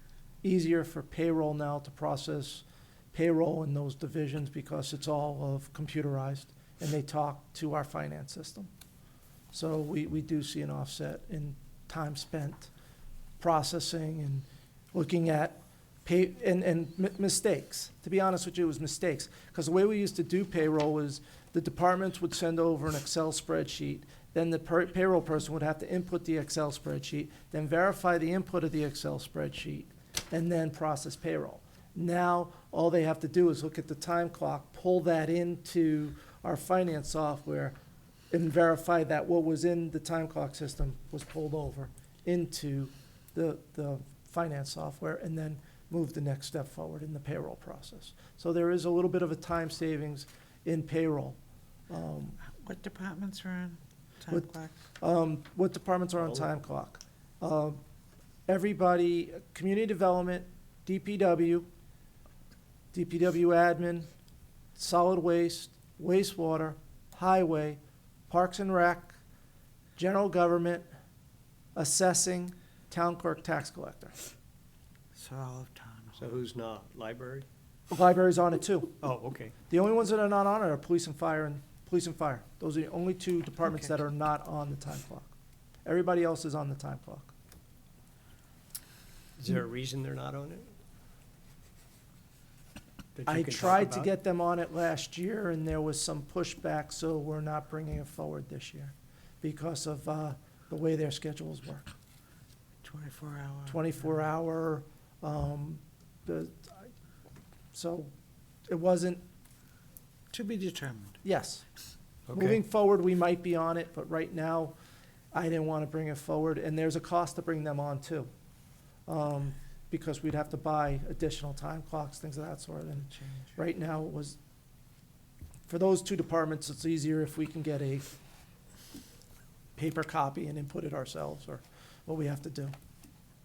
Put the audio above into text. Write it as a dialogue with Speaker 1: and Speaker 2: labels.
Speaker 1: easier for payroll now to process payroll in those divisions because it's all of computerized and they talk to our finance system. So we, we do see an offset in time spent processing and looking at pay, and, and mi- mistakes. To be honest with you, it was mistakes. Because the way we used to do payroll is the departments would send over an Excel spreadsheet. Then the per- payroll person would have to input the Excel spreadsheet, then verify the input of the Excel spreadsheet, and then process payroll. Now, all they have to do is look at the time clock, pull that into our finance software, and verify that what was in the time clock system was pulled over into the, the finance software, and then move the next step forward in the payroll process. So there is a little bit of a time savings in payroll. Um,
Speaker 2: What departments are on time
Speaker 1: What-
Speaker 2: clock?
Speaker 1: um, what departments are on
Speaker 3: All.
Speaker 1: time clock? Um, everybody, community development, DPW, DPW admin, solid waste, wastewater, highway, parks and rec, general government, assessing, town clerk, tax collector.
Speaker 2: So all of town.
Speaker 3: So who's not? Library?
Speaker 1: Library's on it too.
Speaker 3: Oh, okay.
Speaker 1: The only ones that are not on it are police and fire and, police and fire. Those are the only two departments
Speaker 2: Okay.
Speaker 1: that are not on the time clock. Everybody else is on the time clock.
Speaker 3: Is there a reason they're not on it? That you
Speaker 1: I
Speaker 3: can talk
Speaker 1: tried to
Speaker 3: about?
Speaker 1: get them on it last year, and there was some pushback, so we're not bringing it forward this year because of uh, the way their schedules work.
Speaker 2: Twenty-four hour.
Speaker 1: Twenty-four hour, um, the, so it wasn't,
Speaker 2: To be determined.
Speaker 1: yes.
Speaker 3: Okay.
Speaker 1: Moving forward, we might be on it, but right now, I didn't want to bring it forward, and there's a cost to bring them on too. um, Because we'd have to buy additional time clocks, things of that sort, and
Speaker 2: Change.
Speaker 1: right now it was, for those two departments, it's easier if we can get a paper copy and input it ourselves, or what we have to do.